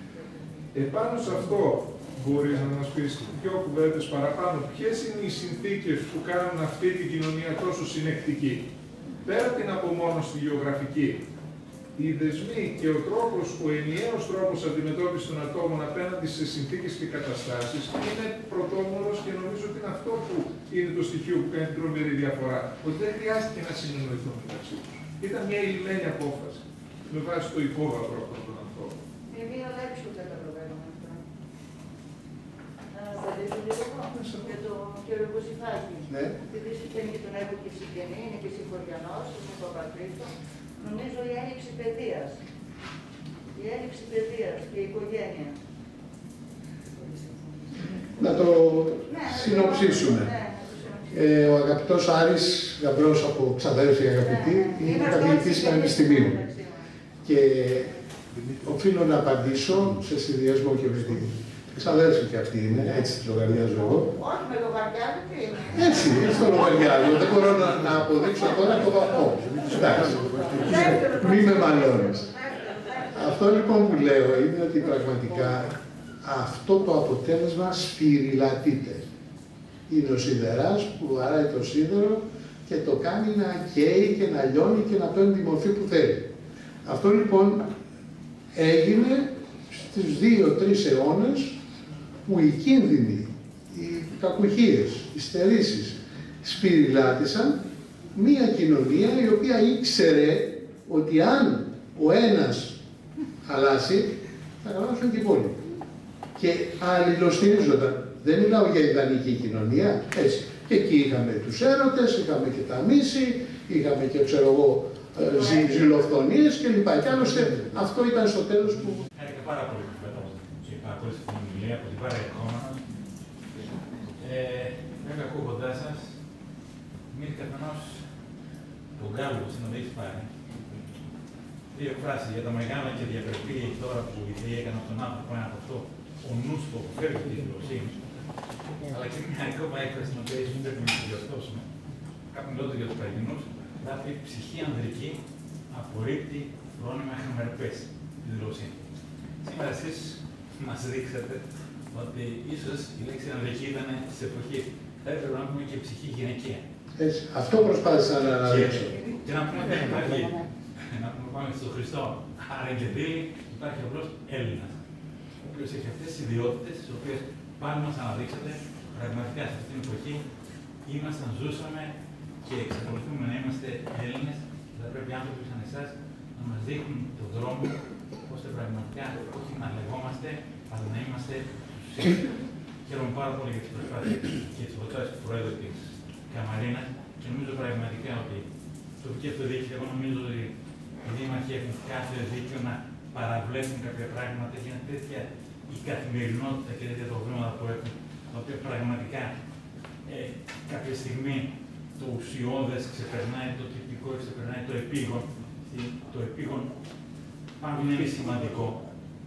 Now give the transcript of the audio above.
Επάνω σε αυτό μπορείς να μας πεις πιο κουβέντες παραπάνω, ποιες είναι οι συνθήκες που κάνουν αυτή την κοινωνία τόσο συνεκτική. Πέρα την απομόνωση γεωγραφική, οι δεσμοί και ο τρόπος, ο ενιαίος τρόπος αντιμετώπισης των ατόμων απέναντι σε συνθήκες και καταστάσεις είναι πρωτόμορος και νομίζω ότι είναι αυτό που είναι το στοιχείο που κάνει τρομερή διαφορά. Ότι δεν χρειάστηκε να συνεννοηθούν μεταξύ τους. Ήταν μια ηλυμένη απόφαση με βάση το υπόβαθρο αυτών των ανθρώπων. Είναι μία λέξη που δεν καταλαβαίνω αυτό. Να ανασταλίσω λίγο για τον κύριο Κωσιφάκη. Ναι. Επειδή και τον έχω και συγγενή, είναι και συγχωριανός, είναι το πατρίτο νομίζω η έλλειψη παιδείας. Η έλλειψη παιδείας και η οικογένεια. Να το ναι, συνοψίσουμε. Ναι, ε, ο αγαπητός Άρης Γαμπρός από ξαδέρφη αγαπητή ναι, είναι καθηγητής πανεπιστημίου. Και οφείλω να απαντήσω σε συνδυασμό και με την ξαδέρφη και αυτή είναι, έτσι τη λογαριάζω εγώ. Όχι, με λογαριάζω και είναι. Έτσι, έτσι το λογαριάζω. Δεν μπορώ να, να αποδείξω τώρα το βαθμό. Εντάξει. Μη με μαλώνεις. Αυτό λοιπόν που λέω είναι ότι πραγματικά αυτό το αποτέλεσμα σφυριλατείται. Είναι ο σιδεράς που βαράει το σίδερο και το κάνει να καίει και να λιώνει και να παίρνει τη μορφή που θέλει. Αυτό λοιπόν έγινε στις δύο-τρεις αιώνες που οι κίνδυνοι, οι κακουχίες, οι στερήσεις σφυριλάτησαν μία κοινωνία η οποία ήξερε ότι αν ο ένας χαλάσει, θα χαλάσουν και οι υπόλοιποι. Και αλληλοστηρίζονταν. Δεν μιλάω για ιδανική κοινωνία, έτσι. Και εκεί είχαμε τους έρωτες, είχαμε και τα μίση, είχαμε και ξέρω εγώ ε, ζηλοφθονίες και λοιπά. Και άλλωστε αυτό ήταν στο τέλος που... Χάρηκα πάρα πολύ που και παρακολούθησα την ομιλία από την παραεκόμενα. Ε, βέβαια ακούγοντά σας, μείνει καθενό τον Γκάλο που συνοδεύει πάρει. Δύο εκφράσεις για τα μεγάλα και διακριτή τώρα που η Θεή έκανε από τον άνθρωπο είναι από αυτό ο νους που αποφέρει τη δικαιοσύνη. Αλλά και μια ακόμα έκφραση την οποία ίσως πρέπει να διορθώσουμε. Κάποιον λόγο για τους Παγινού, θα πει ψυχή ανδρική απορρίπτει φρόνημα χαμερπές τη δικαιοσύνη. Σήμερα εσείς μας δείξατε ότι ίσως η λέξη ανδρική ήταν σε εποχή. Θα έπρεπε να πούμε και ψυχή γυναικεία. Έτσι. Αυτό προσπάθησα να αναδείξω. Και, να πούμε ότι υπάρχει, να πούμε πάμε στον Χριστό, άρα και δίλη, υπάρχει απλώς Έλληνας. Ο οποίος έχει αυτές τις ιδιότητες, τις οποίες πάλι μας αναδείξατε πραγματικά σε αυτή την εποχή ήμασταν, ζούσαμε και εξακολουθούμε να είμαστε Έλληνες. Θα πρέπει οι άνθρωποι σαν εσάς να μας δείχνουν τον δρόμο ώστε πραγματικά όχι να λεγόμαστε, αλλά να είμαστε Χαίρομαι πάρα πολύ για τις προσπάθειες και τις προτάσεις του Πρόεδρου τη Καμαρίνα και νομίζω πραγματικά ότι το τοπική αυτοδιοίκηση, εγώ νομίζω ότι οι δήμαρχοι έχουν κάθε δίκιο να παραβλέπουν κάποια πράγματα για τέτοια η καθημερινότητα και τέτοια προβλήματα που έχουν, τα οποία πραγματικά ε, κάποια στιγμή το ουσιώδες ξεπερνάει το τυπικό, ξεπερνάει το επίγον. Το επίγον πάνω είναι σημαντικό.